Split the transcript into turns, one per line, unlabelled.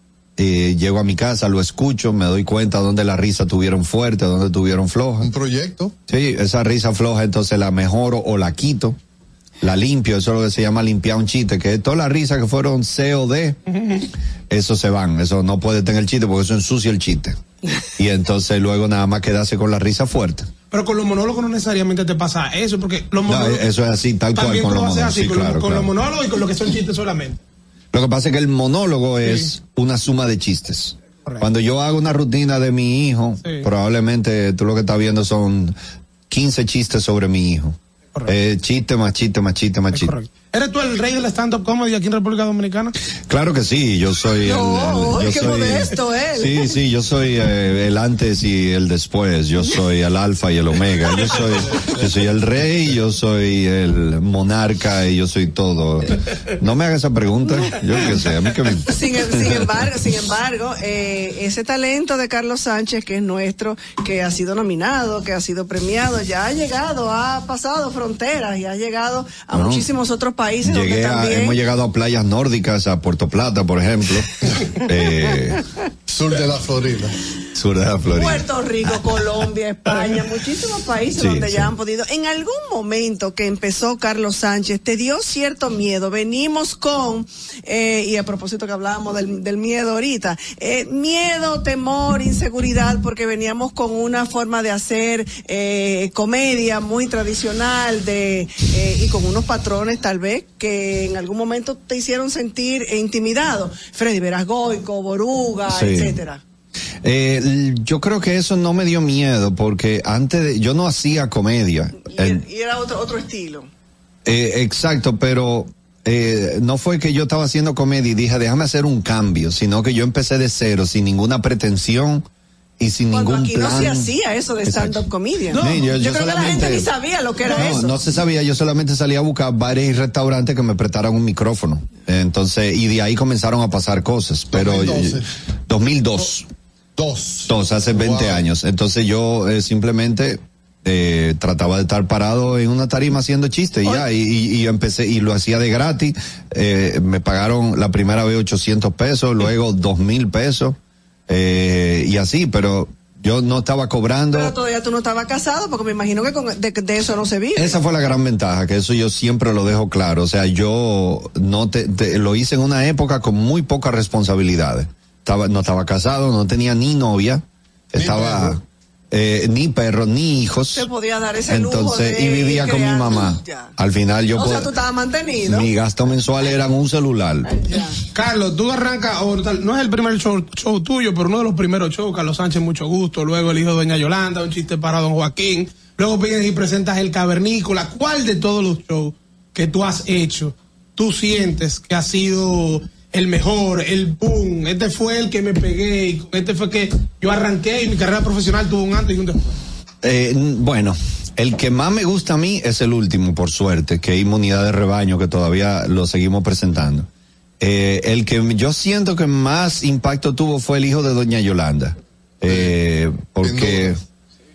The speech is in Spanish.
eh, llego a mi casa, lo escucho, me doy cuenta dónde la risa tuvieron fuerte, dónde tuvieron floja.
Un proyecto.
Sí, esa risa floja entonces la mejoro o la quito, la limpio, eso es lo que se llama limpiar un chiste, que todas las risas que fueron C o D, eso se van, eso no puede tener el chiste porque eso ensucia el chiste. Y entonces luego nada más quedarse con la risa fuerte.
Pero con los monólogos no necesariamente te pasa eso, porque los
No,
monólogos.
eso es así, tal cual
también
con los
lo haces
monólogos.
así,
Sí,
con,
claro,
los, con
claro.
los monólogos y con lo que son chistes solamente.
Lo que pasa es que el monólogo es una suma de chistes. Cuando yo hago una rutina de mi hijo, probablemente tú lo que estás viendo son 15 chistes sobre mi hijo. Eh, chiste más chiste más chiste más chiste.
¿Eres tú el rey del stand-up comedy aquí en República Dominicana?
Claro que sí, yo soy
No,
el, el-
qué
soy,
modesto él.
Sí, sí, yo soy eh, el antes y el después, yo soy el alfa y el omega, yo soy yo soy el rey, yo soy el monarca y yo soy todo. No me hagas esa pregunta, yo qué sé, a mí que me
Sin, sin embargo, sin embargo, eh, ese talento de Carlos Sánchez, que es nuestro, que ha sido nominado, que ha sido premiado, ya ha llegado, ha pasado fronteras y ha llegado a muchísimos otros países donde
Llegué a,
también
hemos llegado a playas nórdicas, a Puerto Plata, por ejemplo. eh,
Sur de la Florida.
Sur de la Florida.
Puerto Rico, Colombia, España, muchísimos países
Sí,
donde
sí.
ya han podido. En algún momento que empezó Carlos Sánchez, te dio cierto miedo. Venimos con, eh, y a propósito que hablábamos del, del miedo ahorita, eh, miedo, temor, inseguridad, porque veníamos con una forma de hacer eh, comedia muy tradicional de eh, y con unos patrones tal vez que en algún momento te hicieron sentir intimidado. Freddy Verasgoico, Boruga,
Sí.
etcétera.
Eh, yo creo que eso no me dio miedo porque antes de, yo no hacía comedia. El-
Y era otro, otro estilo.
eh, exacto, pero eh, no fue que yo estaba haciendo comedia y dije, déjame hacer un cambio, sino que yo empecé de cero, sin ninguna pretensión y sin
Cuando
ningún
aquí
plan.
no se hacía eso de stand-up comedian.
Sí, yo-
yo,
yo
creo que la
solamente-
gente ni sabía lo que era
no,
eso.
no se sabía, yo solamente salía a buscar bares y restaurantes que me prestaran un micrófono. Entonces, y de ahí comenzaron a pasar cosas. Pero
2012.
2002.
Dos.
Dos, hace 20
Wow.
años. Entonces yo eh, simplemente eh, trataba de estar parado en una tarima haciendo chistes y ya, y, y- y empecé, y lo hacía de gratis. Eh, me pagaron la primera vez 800 pesos, luego 2000 pesos, eh, y así, pero yo no estaba cobrando.
Pero todavía tú no estabas casado, porque me imagino que con- de, de eso no se vive.
Esa fue la gran ventaja, que eso yo siempre lo dejo claro. O sea, yo no te, te- lo hice en una época con muy pocas responsabilidades. Estaba, no estaba casado, no tenía ni novia, estaba eh, ni perro, ni hijos.
Se podía dar ese lujo
Entonces,
de
y vivía con mi mamá.
Ya.
Al final yo
o sea, tú estabas mantenido.
mi gasto mensual era un celular.
Carlos, tú arrancas, no es el primer show, show tuyo, pero uno de los primeros shows, Carlos Sánchez, mucho gusto, luego el hijo de Doña Yolanda, un chiste para Don Joaquín, luego vienes y presentas el Cavernícola, ¿cuál de todos los shows que tú has hecho, tú sientes que ha sido el mejor, el boom, este fue el que me pegué, y este fue que yo arranqué y mi carrera profesional tuvo un antes y un después?
Eh, bueno, el que más me gusta a mí es el último, por suerte, que es Inmunidad de Rebaño, que todavía lo seguimos presentando. Eh, el que yo siento que más impacto tuvo fue el hijo de Doña Yolanda. Eh, porque,